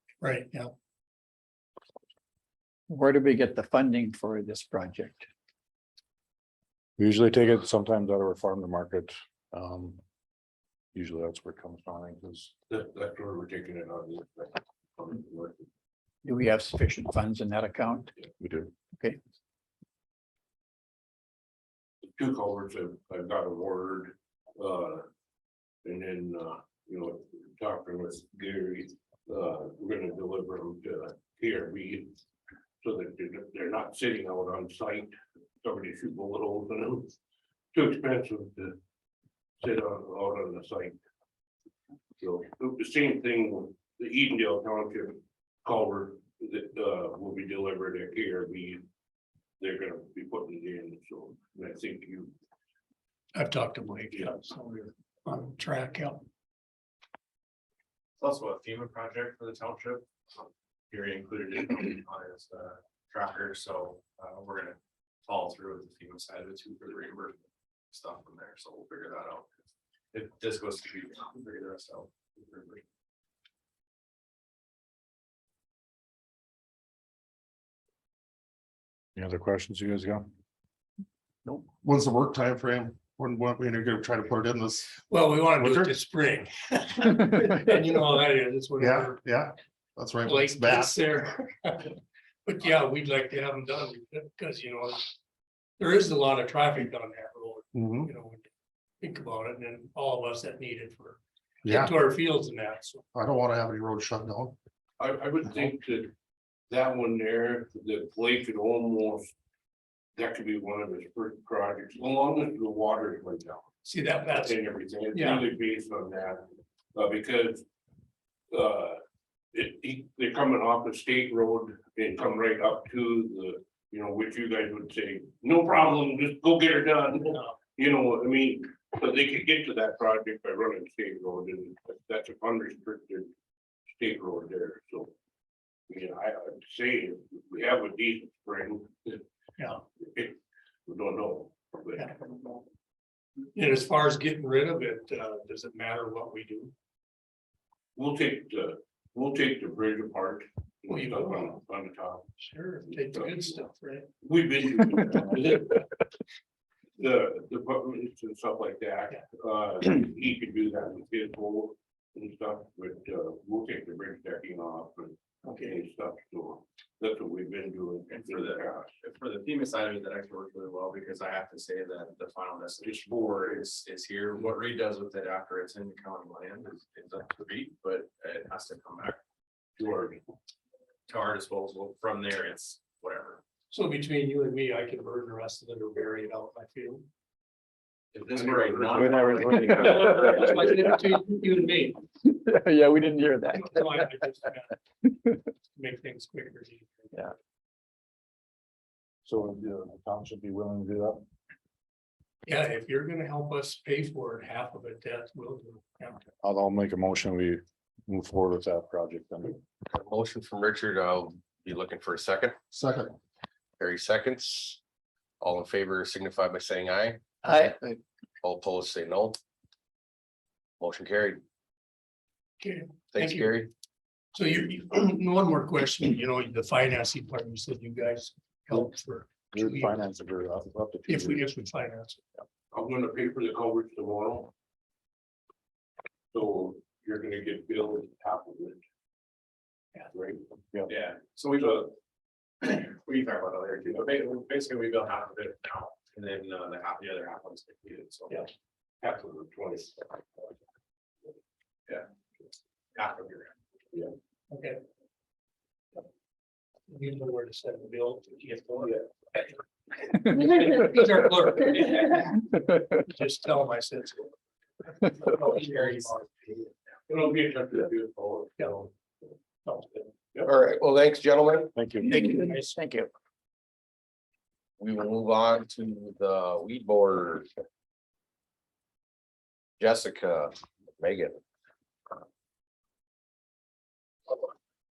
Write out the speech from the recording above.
Right, yeah. Where do we get the funding for this project? We usually take it sometimes out of our farm to market. Um. Usually that's where it comes from, I think, is. That, that's where we're taking it on. Do we have sufficient funds in that account? We do. Two culverts have, I've got awarded, uh. And then, uh, you know, talking with Gary, uh, we're gonna deliver them to PRB. So that they're, they're not sitting out on site, somebody shoot bullet holes in them, too expensive to. Sit on, out on the site. So, the same thing with the Edendale Township culvert that, uh, will be delivered at PRB they're gonna be putting it in, so and I think you, I've talked to Blake, yeah, so we're on track, yeah. It's also a FEMA project for the township. Here included it on his uh, tracker, so uh, we're gonna follow through with the FEMA side of it too for the reimbursement stuff from there, so we'll figure that out. If this goes to, be, we'll figure the rest out. Any other questions you guys got? When's the work time frame? When, when we're gonna try to put it in this? Well, we want to do it Winter? this spring. And you know how that is, it's Yeah, whatever yeah, that's right. Blake It's bad. thinks there. But yeah, we'd like to have them done because, you know, there is a lot of traffic on that road, Mhm, you know, when you think about it, and then all of us that need it for Yeah, to our fields and that, so. I don't wanna have any road shut down. I, I would think that that one there, the Blake could almost. That could be one of his first projects, along with the water is way down See that, that's, and everything, it's Yeah. really based on that, uh, because. Uh, it, he- they're coming off the state road and come right up to the, you know, which you guys would say, no problem, just go get her done. You know, what I mean, but they could get to that project by running state road and that's an unrestricted state road there, so. I mean, I, I'd say if we have a decent spring. Yeah. It, we don't know, but Yeah. and as far as getting rid of it, uh, does it matter what we do? we'll take the, we'll take the bridge apart. Well, you Up will. On on the top. Sure, take the good stuff, right? We've been. The, the buttons and stuff like that, uh, he could do that with his bowl and stuff, but, uh, we'll take the bridge decking off and. And stuff, so that's what we've been doing. And for the- For the FEMA side of it, that actually worked really well because I have to say that the final destination board is, is here. What Reed does with it after it's in the county land is is up to Reed, but it has to come back George, to our disposal. From there, it's whatever. So between you and me, I can burn the rest of it or bury it out in my field. If this were a non. We never- That's my thing Between you and me. Yeah, we didn't hear that. No, I- I just, yeah. Make things quicker. So the town should be willing to do that. Yeah, if you're gonna help us pay for it, half of it, that will do. Yeah. I'll, I'll make a motion. We move forward with that project. Then Motion from Richard, I'll be looking for a second, Second, thirty seconds. All in favor signify by saying aye, I, all opposed say no. Motion carried. Okay, Thanks, Thank you. Gary. so you, you- one more question, you know, the financing part, you said you guys helped for, we would finance it for up up to. two if we, years. if we finance. it. I'm gonna pay for the coverage tomorrow. So you're gonna get billed half of it. Yeah. Right? Yeah, so we go. We can talk about that later too, but ba- basically we built half of it now, and then uh, the half, the other half was completed, so. Yeah. Half of the twenty. Half of your. Okay. You know where to send the bill. He's our clerk. Just tell him I said so. Oh, It'll be a touch of you forward. Yeah. Sounds good. All right, well, thanks, gentlemen. Thank you. thank you, guys. thank you. We will move on to the weed board. Jessica, Megan.